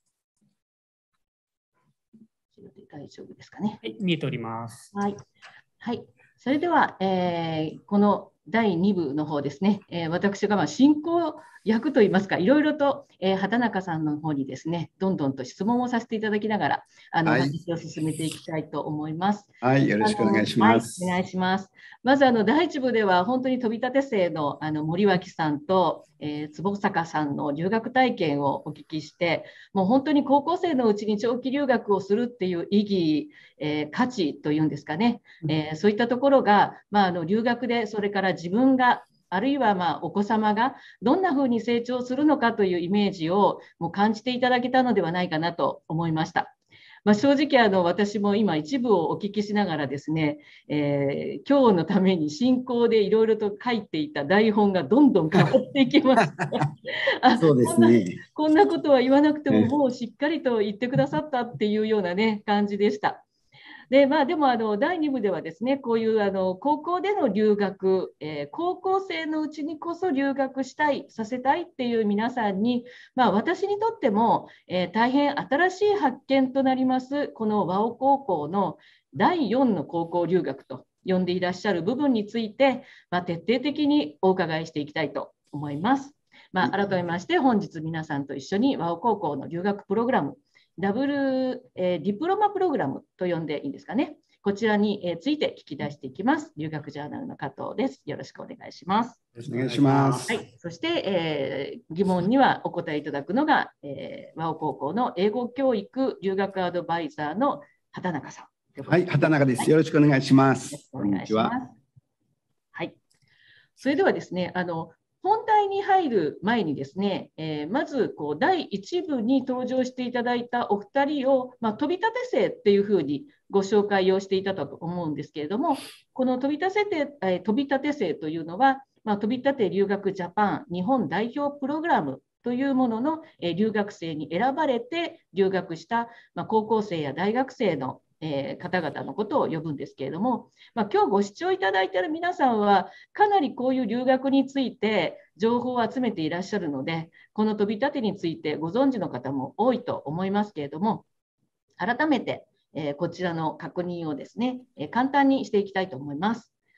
大丈夫ですかね。はい、見えております。はい。はい。それでは、えー、この第2部の方ですね、えー、私がま進行役といいますか、いろいろと、えー、畑中さんの方にですね、どんどんと質問をさせていただきながら、あの、はい、話を進めていきたいと思います。はい、よろしくお願いします。はい、お願いします。まず、あの、第1部では、本当に飛び立て生のあの森脇さんと、えー、坪坂さんの留学体験をお聞きして、もう本当に高校生のうちに長期留学をするっていう意義、えー、価値というんですかね、えー、そういったところが、まあ、あの留学で、それから自分があるいはまお子様がどんなふうに成長するのかというイメージをもう感じていただけたのではないかなと思いました。まあ、正直あの私も今一部をお聞きしながらですね、えー、今日のために進行でいろいろと書いていた台本がどんどん変わっていきました。あそうですねこんなことは言わなくてももうしっかりと言ってくださったっていうようなね感じでした。でまあ、でもあの第2部ではですねこういうあの高校での留学、えー、高校生のうちにこそ留学したいさせたいっていう皆さんに、まあ、私にとっても、えー、大変新しい発見となりますこの和尾高校の第4の高校留学と呼んでいらっしゃる部分について、まあ、徹底的にお伺いしていきたいと思います。まあ、改めまして本日皆さんと一緒に和尾高校の留学プログラムダブル、えー、ディプロマプログラムと呼んでいいんですかね。こちらに、えー、ついて聞き出していきます。留学ジャーナルの加藤です。よろしくお願いします。よろしくお願いします。はい、そして、えー、疑問にはお答えいただくのが、えー、和尾高校の英語教育留学アドバイザーの畑中さん。はい、畑中です。よろしくお願いします。お願いします。はい。それではですね、あの本題に入る前にですね、えー、まずこう第1部に登場していただいたお二人を、まあ、飛び立て生っていうふうにご紹介をしていたと思うんですけれども、この飛び立てえー、飛び立て生というのは、まあ、飛び立て留学ジャパン日本代表プログラムというものの、えー、留学生に選ばれて留学した、まあ、高校生や大学生のえー、方々のことを呼ぶんですけれども、まあ、今日ご視聴いただいている皆さんはかなりこういう留学について情報を集めていらっしゃるのでこの飛び立てについてご存知の方も多いと思いますけれども改めて、えー、こちらの確認をですね、えー、簡単にしていきたいと思います。